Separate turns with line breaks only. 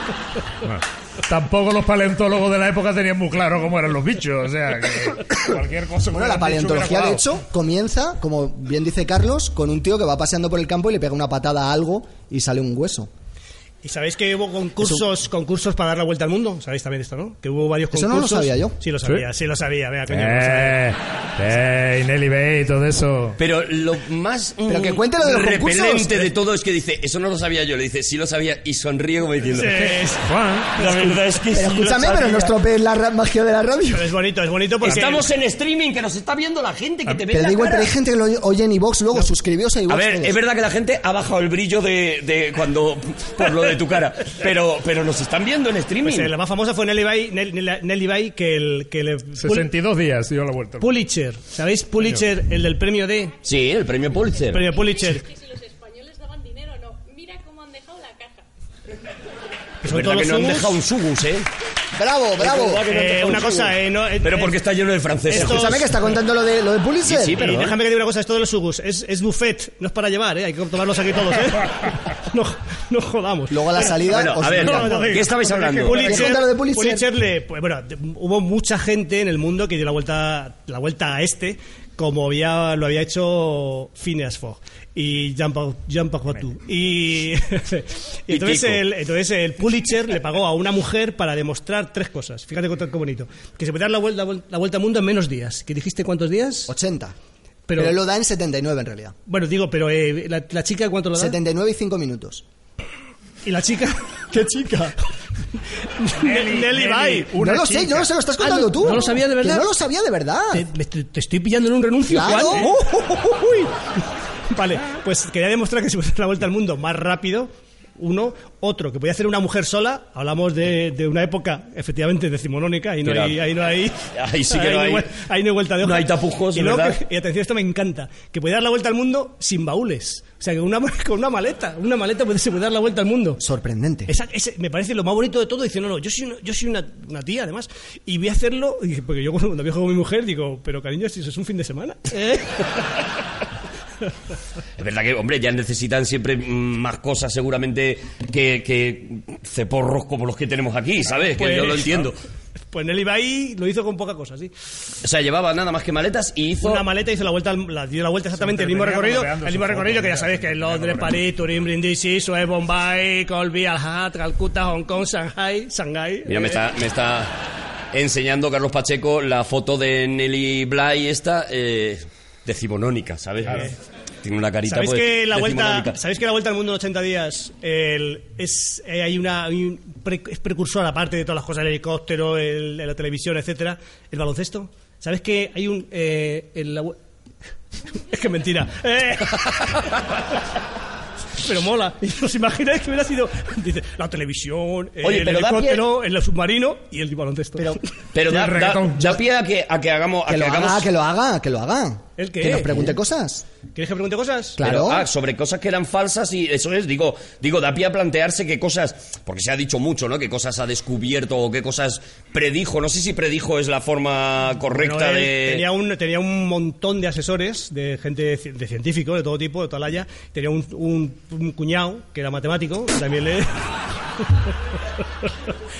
Bueno, tampoco los paleontólogos de la época tenían muy claro cómo eran los bichos. O sea, que cualquier cosa. que
Bueno, la
hubieran dicho
paleontología,
hubiera
de
colado.
hecho, comienza, como bien dice Carlos, con un tío que va paseando por el campo y le pega una patada a algo y sale un hueso.
¿Y sabéis que hubo concursos, concursos para dar la vuelta al mundo? ¿Sabéis también esto, no? Que hubo varios
Eso
concursos.
no lo sabía yo.
Sí, lo sabía, sí, lo sabía. Vea, coño, lo sabía.
Eh, eh, y Nelly Bay y todo eso.
Pero lo más mm,
Pero que cuente lo de los
repelente
concursos. eh.
de todo es que dice, eso no lo sabía yo, le dice, sí lo sabía y sonríe como diciendo.
Es-
Juan.
La verdad es que
Pero escúchame, pero no estropees la ra- magia de la radio.
es bonito, es bonito porque.
Estamos en streaming, que nos está viendo la gente, que te ve
Pero
la
da igual,
cara.
pero hay gente que lo oye en iVox luego, suscribios a
A
iVox.
ver, es verdad que la gente ha bajado el brillo de, de cuando por lo de tu cara, pero pero nos están viendo en streaming.
Pues, eh, la más famosa fue Nelly Bay, Nel- Nel- Nelly Bay que, el, que le... Pul-
62 días dio la vuelta.
Pulitzer. ¿Sabéis Pulitzer, el del premio D?
Sí, el premio Pulitzer.
Premio Pulitzer.
que si los españoles daban dinero o no. Mira cómo han dejado la caja.
que
Es
son
verdad
todos
que no han
sumus.
dejado un sugus, ¿eh?
Bravo, bravo.
Es verdad que no han
Eh,
dejado un
una cosa,
sugus.
eh, no, eh,
Pero
eh,
porque está lleno de franceses.
esto-
Escúchame que está contando lo de, lo de Pulitzer.
Sí, sí,
Y
pero-
déjame que diga una cosa, esto de los sugus es, es buffet, no es para llevar, ¿eh? hay que tomarlos aquí todos. ¿eh? No, no jodamos.
Luego a la salida.
Bueno,
os
a ver,
dirán.
no, no,
¿qué estabais hablando?
¿Quieres contar lo de Pulitzer?
le- pues, bueno, de- hubo mucha gente en el mundo que dio la vuelta, la vuelta a este, como había, lo había hecho Phineas Fogg y Jean-Paul Jean y, y entonces,
Kiko.
el, entonces el Pulitzer le pagó a una mujer para demostrar tres cosas. Fíjate qué, qué bonito. Que se puede dar la vuelta, la vuelta al mundo en menos días. ¿Que dijiste cuántos días?
80.
Pero-
Pero, lo da en 79 en realidad.
Bueno, digo, pero eh, la, la chica cuánto lo da?
79 y 5 minutos.
¿Y la chica? ¿Qué chica? Nelly, Nelly Bay.
Una
no lo sé,
chica.
yo no sé, lo estás
Ah,
contando
no-
tú.
no lo sabía de verdad.
Que no lo sabía de verdad.
Te, me- te- te estoy pillando en un renuncio,
Claro.
Juan, ¿eh? Vale, pues quería demostrar que si puede dar la vuelta al mundo más rápido, uno, otro, que podía hacer una mujer sola, hablamos de, de una época efectivamente decimonónica, ahí no
Mira.
hay... Ahí, no hay
Ahí sí que no hay-
vuel- ahí no hay vuelta de hoja.
no hay tapujos,
y, luego
¿verdad?
que- y atención, esto me encanta, que podía dar la vuelta al mundo sin baúles. O sea, que una, con una maleta, una maleta puede, se puede dar la vuelta al mundo.
Sorprendente.
Esa- ese- me parece lo más bonito de todo. Dice, no, no, yo soy, una, yo soy una, una tía, además, y voy a hacerlo. y dije, porque yo cuando viajo con mi mujer digo, pero cariño, si eso es un fin de semana. ¿eh?
Es verdad que, hombre, ya necesitan siempre mm, más cosas seguramente que, que ceporros como los que tenemos aquí, ¿sabes? que yo lo
Pues,
entiendo.
Pues Nelly Bay lo hizo con poca cosa, sí.
O sea, llevaba nada más que maletas y hizo...
Una maleta hizo la vuelta, al- la, dio la vuelta exactamente el mismo
entretenía
recorrido.
rodeando
El mismo
su
recorrido
foco,
que ya
mira,
sabéis que es
entretenía
Londres,
rodeando.
París, Turín, Brindisi, Suez, Bombay, Colby, Alhat, Calcuta, Hong Kong, Shanghai, Shanghai.
Mira, me está, me está enseñando Carlos Pacheco la foto de Nelly Bly, esta, eh, decimonónica, ¿sabes? Tiene una carita
¿Sabéis
pues,
que, la vuelta,
decimonónica.
¿Sabéis que la vuelta al mundo en 80 días el- es, eh, hay una, hay un pre- es precursor, aparte de todas las cosas, el helicóptero, el- la televisión, etcétera, el baloncesto? ¿Sabéis que hay un... eh, en la web- es que es mentira. Eh. Pero mola. Y os imagináis que hubiera sido dice, la televisión,
Oye,
el
pero da pie-
helicóptero, el submarino y el baloncesto.
Pero
Pero
Sí,
da,
el
da-
reggaetón.
da pie a que, a que hagamos... a
que lo
que hagamos-
haga, que lo haga, que lo haga.
¿El qué?
Que nos pregunte cosas.
¿Quieres que pregunte cosas?
Claro.
Pero, ah, sobre cosas que eran falsas y eso es, digo, digo, da pie a plantearse qué cosas, porque se ha dicho mucho, ¿no? Qué cosas ha descubierto o qué cosas predijo. No sé si predijo es la forma correcta
Bueno, él
de...
tenía, un, tenía un montón de asesores, de gente de, ci- de científicos de todo tipo, de toda la haya. Tenía un, un- un cuñado que era matemático, también le.